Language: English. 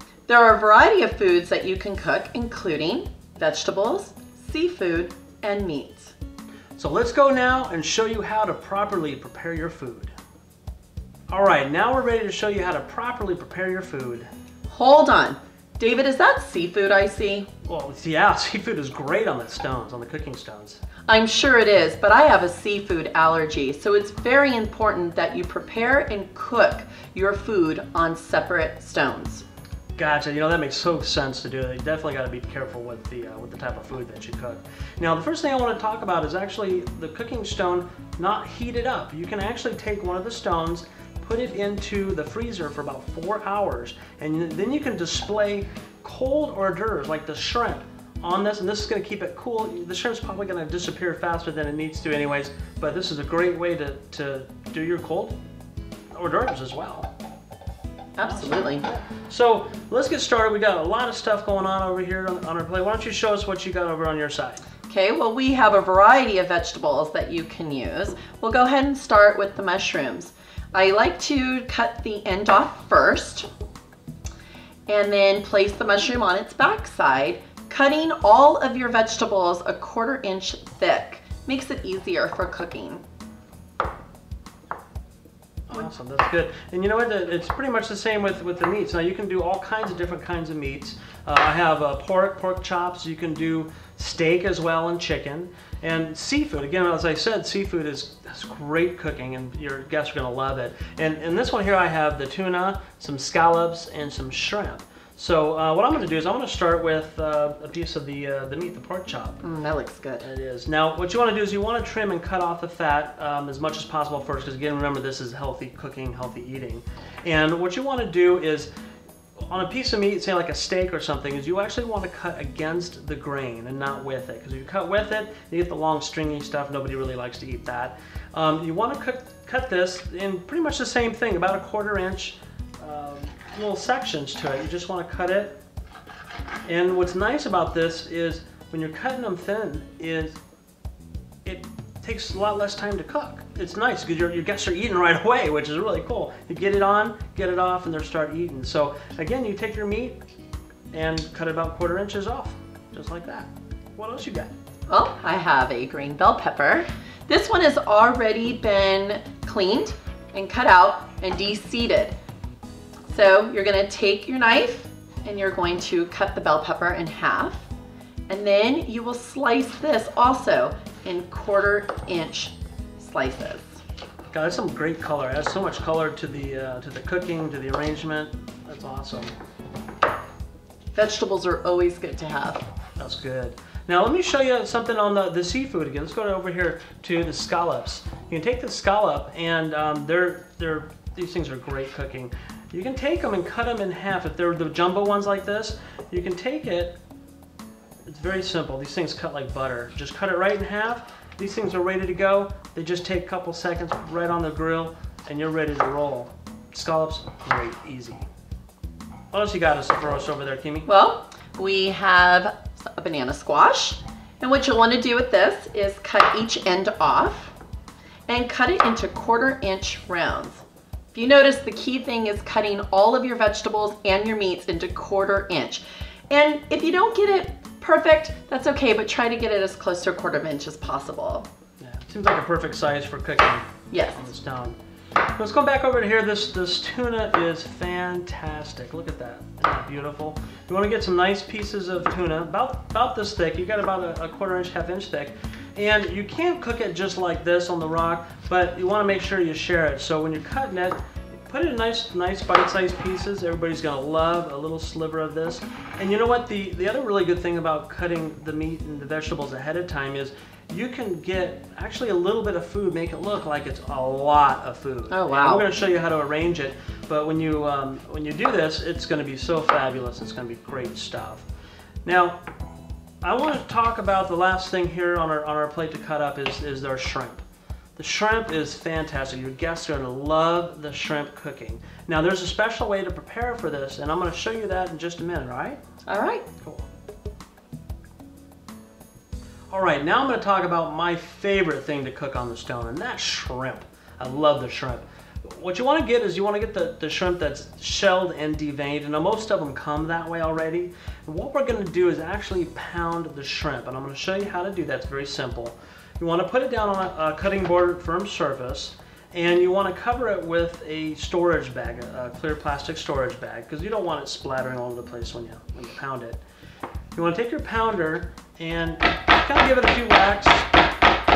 There are a variety of foods that you can cook, including vegetables, seafood, and meats. So let's go now and show you how to properly prepare your food. All right, now we're ready to show you how to properly prepare your food. Hold on. David, is that seafood I see? Well, yeah, seafood is great on the stones, on the cooking stones. I'm sure it is, but I have a seafood allergy, so it's very important that you prepare and cook your food on separate stones. Gotcha. You know that makes so sense to do it. You definitely got to be careful with the uh, with the type of food that you cook. Now, the first thing I want to talk about is actually the cooking stone not heated up. You can actually take one of the stones, put it into the freezer for about four hours, and then you can display cold hors d'oeuvres like the shrimp on this, and this is going to keep it cool. The shrimp's probably going to disappear faster than it needs to anyways, but this is a great way to, to do your cold hors d'oeuvres as well. Absolutely. So let's get started. We got a lot of stuff going on over here on, on our plate. Why don't you show us what you got over on your side? Okay, well we have a variety of vegetables that you can use. We'll go ahead and start with the mushrooms. I like to cut the end off first and then place the mushroom on its backside, cutting all of your vegetables a quarter inch thick. Makes it easier for cooking. Awesome, that's good. And you know what? It's pretty much the same with, with the meats. Now you can do all kinds of different kinds of meats. Uh, I have uh, pork, pork chops. You can do steak as well and chicken. And seafood, again, as I said, seafood is, is great cooking and your guests are gonna love it. And in this one here, I have the tuna, some scallops, and some shrimp. So uh, what I'm going to do is I'm going to start with uh, a piece of the uh, the meat, the pork chop. Mm, that looks good. It is. Now what you want to do is you want to trim and cut off the fat um, as much as possible first because again remember this is healthy cooking, healthy eating. And what you want to do is on a piece of meat, say like a steak or something, is you actually want to cut against the grain and not with it. Because if you cut with it, you get the long stringy stuff. Nobody really likes to eat that. Um, you want to cut, cut this in pretty much the same thing, about a quarter inch um, little sections to it. You just want to cut it. And what's nice about this is when you're cutting them thin is it takes a lot less time to cook. It's nice because your, your guests are eating right away, which is really cool. You get it on, get it off, and they start eating. So again, you take your meat and cut it about quarter inches off, just like that. What else you got? Well, I have a green bell pepper. This one has already been cleaned and cut out and de-seeded. So you're gonna take your knife and you're going to cut the bell pepper in half. And then you will slice this also in quarter inch slices. God, that's some great color. It adds so much color to the uh, to the cooking, to the arrangement. That's awesome. Vegetables are always good to have. That's good. Now let me show you something on the, the seafood again. Let's go over here to the scallops. You can take the scallop and um, they're, they're, these things are great cooking. You can take them and cut them in half. If they're the jumbo ones like this, you can take it, it's very simple. These things cut like butter. Just cut it right in half. These things are ready to go. They just take a couple seconds right on the grill and you're ready to roll. Scallops, great, easy. What else you got us for us over there, Kimi? Well, we have a banana squash. And what you'll want to do with this is cut each end off and cut it into quarter inch rounds. If you notice, the key thing is cutting all of your vegetables and your meats into quarter inch. And if you don't get it perfect, that's okay, but try to get it as close to a quarter of an inch as possible. Yeah, seems like a perfect size for cooking yes. on the stone. Let's go back over to here. This, this tuna is fantastic. Look at that. Isn't that beautiful? You want to get some nice pieces of tuna, about, about this thick. You got about a, a quarter inch, half inch thick. And you can't cook it just like this on the rock, but you want to make sure you share it. So when you're cutting it, put it in nice, nice bite-sized pieces. Everybody's gonna love a little sliver of this. And you know what? The, the other really good thing about cutting the meat and the vegetables ahead of time is you can get actually a little bit of food, make it look like it's a lot of food. Oh wow! And we're going to show you how to arrange it, but when you um, when you do this, it's going to be so fabulous. It's going to be great stuff. Now, I want to talk about the last thing here on our, on our plate to cut up is, is our shrimp. The shrimp is fantastic. Your guests are going to love the shrimp cooking. Now there's a special way to prepare for this and I'm going to show you that in just a minute, all right? All right. Cool. All right, now I'm gonna talk about my favorite thing to cook on the stone, and that's shrimp. I love the shrimp. What you wanna get is you wanna get the, the shrimp that's shelled and deveined, and most of them come that way already. And what we're gonna do is actually pound the shrimp, and I'm gonna show you how to do that. It's very simple. You wanna put it down on a, a cutting board firm surface, and you want to cover it with a storage bag, a, clear plastic storage bag, because you don't want it splattering all over the place when you, when you pound it. You want to take your pounder and kind of give it a few whacks,